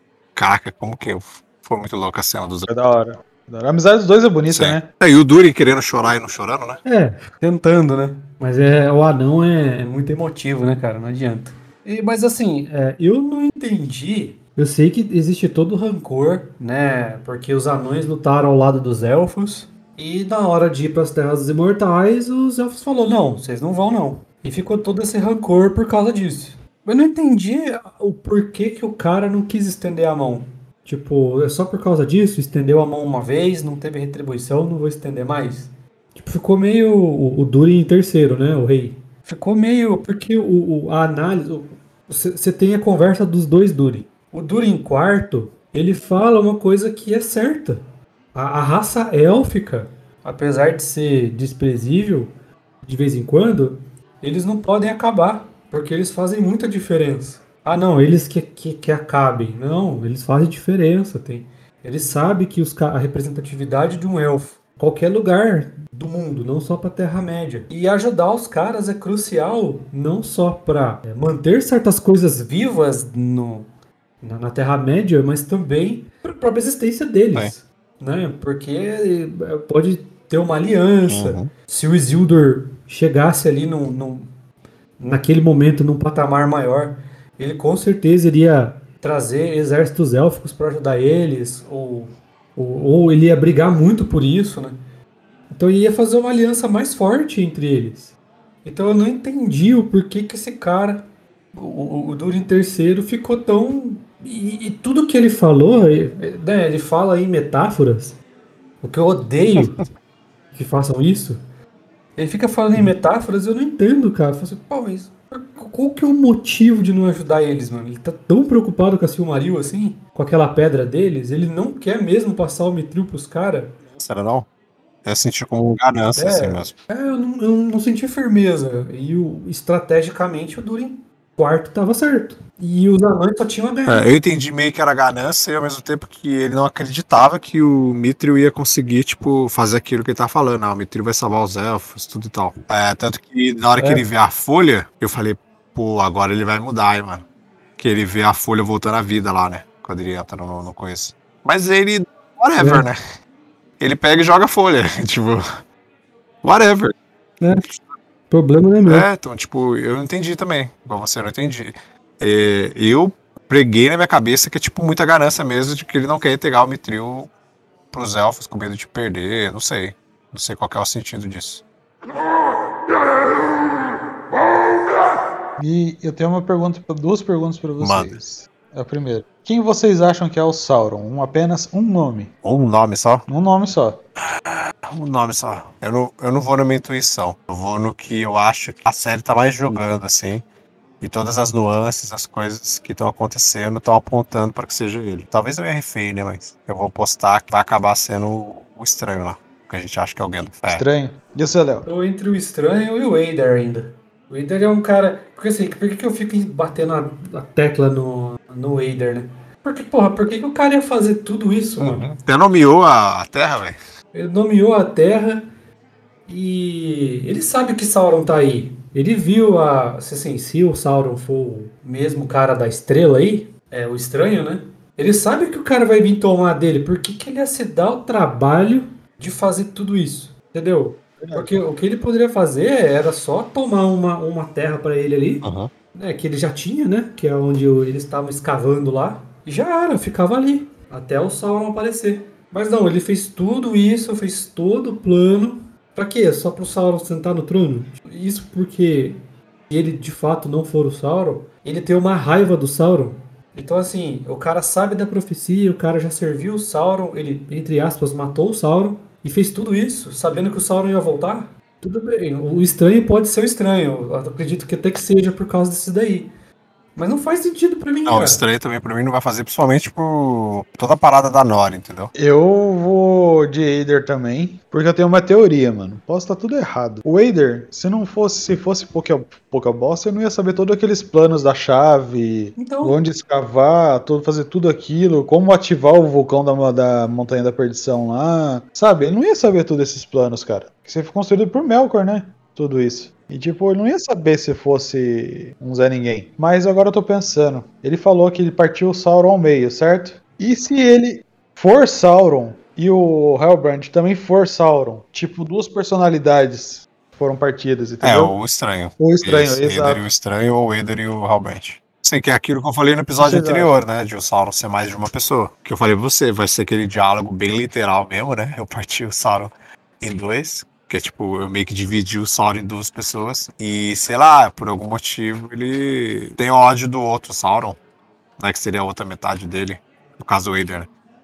Caraca, como que eu... foi muito louca a cena dos É da hora. A amizade dos dois é bonita, Sim. né? É, e o Durin querendo chorar e não chorando, né? É, tentando, né? Mas é, o anão é, é muito emotivo, né, cara? Não adianta. E- mas assim, é, eu não entendi. Eu sei que existe todo o rancor, né? Porque os anões lutaram ao lado dos elfos. E na hora de ir para as Terras dos Imortais, os elfos falaram: não, vocês não vão, não. E ficou todo esse rancor por causa disso. Eu não entendi o porquê que o cara não quis estender a mão. Tipo, é só por causa disso? Estendeu a mão uma vez, não teve retribuição, não vou estender mais? Tipo, ficou meio o, o Durin em terceiro, né? O rei. Ficou meio. Porque o, o- a análise. Você tem a conversa dos dois Durin. O Durin em quarto, ele fala uma coisa que é certa. A, a raça élfica, apesar de ser desprezível de vez em quando, eles não podem acabar. Porque eles fazem muita diferença. Ah, não, eles que, que, que acabem. Não, eles fazem diferença. Tem, eles sabem que os, a representatividade de um elfo, qualquer lugar do mundo, não só para Terra-média. E ajudar os caras é crucial, não só para manter certas coisas vivas no, na, na Terra-média, mas também para a própria existência deles. Né? Porque eh, pode ter uma aliança. Uhum. Se o Isildur chegasse ali num, num- naquele momento num patamar maior, ele com certeza iria trazer exércitos élficos para ajudar eles, ou, ou, ou ele ia brigar muito por isso, né? Então ia fazer uma aliança mais forte entre eles. Então eu não entendi o porquê que esse cara, o, o, Durin terceiro, ficou tão. E, e tudo que ele falou, né, ele fala em metáforas, o que eu odeio que façam isso. Ele fica falando em metáforas, eu não entendo, cara. Eu falo assim, Pô, mas qual que é o motivo de não ajudar eles, mano? Ele tá tão preocupado com a Silmaril assim, com aquela pedra deles, ele não quer mesmo passar o Mitril pros caras. Será não? Eu senti como ganância, É. assim mesmo. É, eu não, eu não senti firmeza. E o, estrategicamente o Durin quarto tava certo. E os anões só tinham a ganhar. É, eu entendi meio que era ganância e ao mesmo tempo que ele não acreditava que o Mithril ia conseguir, tipo, fazer aquilo que ele tá falando. Ah, o Mithril vai salvar os elfos, tudo e tal. É, tanto que na hora que É. ele vê a folha, eu falei, pô, agora ele vai mudar, hein, mano. Que ele vê a folha voltando à vida lá, né? Quando ele entra no, no coisa. Mas ele, whatever, É. né? Ele pega e joga a folha, tipo, whatever. O problema não é meu. É, então, tipo, eu não entendi também. Igual você, eu não entendi. É, eu preguei na minha cabeça que é, tipo, muita ganância mesmo de que ele não quer entregar o Mitril pros elfos com medo de perder, não sei. Não sei qual que é o sentido disso. E eu tenho uma pergunta, duas perguntas para vocês. A primeira, quem vocês acham que é o Sauron? Um, apenas um nome. Um nome só? Um nome só. Um nome só. Eu não, eu não vou na minha intuição. Eu vou no que eu acho que a série tá mais jogando, assim. E todas as nuances, as coisas que estão acontecendo estão apontando para que seja ele. Talvez eu erre feio, né? Mas eu vou postar que vai acabar sendo o, o estranho lá. Que a gente acha que é alguém do ferro. Estranho. E você, Léo? Tô entre o estranho e o Eider ainda. O Eider é um cara. Porque assim, por que, que eu fico batendo a, a tecla no, no Eider, né? Porque, porra, por que, que o cara ia fazer tudo isso, mano? Até nomeou a, a Terra, velho. Ele nomeou a Terra e ele sabe que Sauron tá aí. Ele viu a. Se, assim, se o Sauron for o mesmo cara da estrela aí, é o estranho, né? Ele sabe que o cara vai vir tomar dele. Por que, que ele ia se dar o trabalho de fazer tudo isso? Entendeu? Porque o que ele poderia fazer era só tomar uma, uma terra pra ele ali, Uhum. Né, que ele já tinha, né? Que é onde eles estavam escavando lá. E já era, ficava ali. Até o Sauron aparecer. Mas não, ele fez tudo isso, fez todo o plano. Pra quê? Só pro Sauron sentar no trono? Isso porque ele de fato não for o Sauron, ele tem uma raiva do Sauron. Então, assim, o cara sabe da profecia, o cara já serviu o Sauron, ele, entre aspas, matou o Sauron e fez tudo isso, sabendo que o Sauron ia voltar. Tudo bem, o estranho pode ser o estranho. Eu acredito que até que seja por causa desse daí. Mas não faz sentido pra mim, Não, cara. estranho também pra mim não vai fazer, principalmente por toda a parada da Nora, entendeu? Eu vou de Eider também, porque eu tenho uma teoria, mano. Posso estar tudo errado. O Eider, se não fosse, se fosse pouca, pouca bosta, eu não ia saber todos aqueles planos da chave, Então, onde escavar, todo, fazer tudo aquilo, como ativar o vulcão da, da Montanha da Perdição lá. Sabe? Ele não ia saber todos esses planos, cara. Que você foi construído por Melkor, né? Tudo isso. E tipo, ele não ia saber se fosse um Zé Ninguém. Mas agora eu tô pensando. Ele falou que ele partiu o Sauron ao meio, certo? E se ele for Sauron e o Hellbrand também for Sauron? Tipo, duas personalidades foram partidas, É, entendeu? o estranho. o estranho, Esse, Eder exato. e o estranho ou o Eder e o Halbrand. Sim, que é aquilo que eu falei no episódio Exato. anterior, né? De o Sauron ser mais de uma pessoa. Que eu falei pra você, vai ser aquele diálogo bem literal mesmo, né? Eu parti o Sauron em dois. Que é tipo, eu meio que dividi o Sauron em duas pessoas. E, sei lá, por algum motivo, ele tem ódio do outro Sauron. Né? Que seria a outra metade dele. No caso, o Eder, né?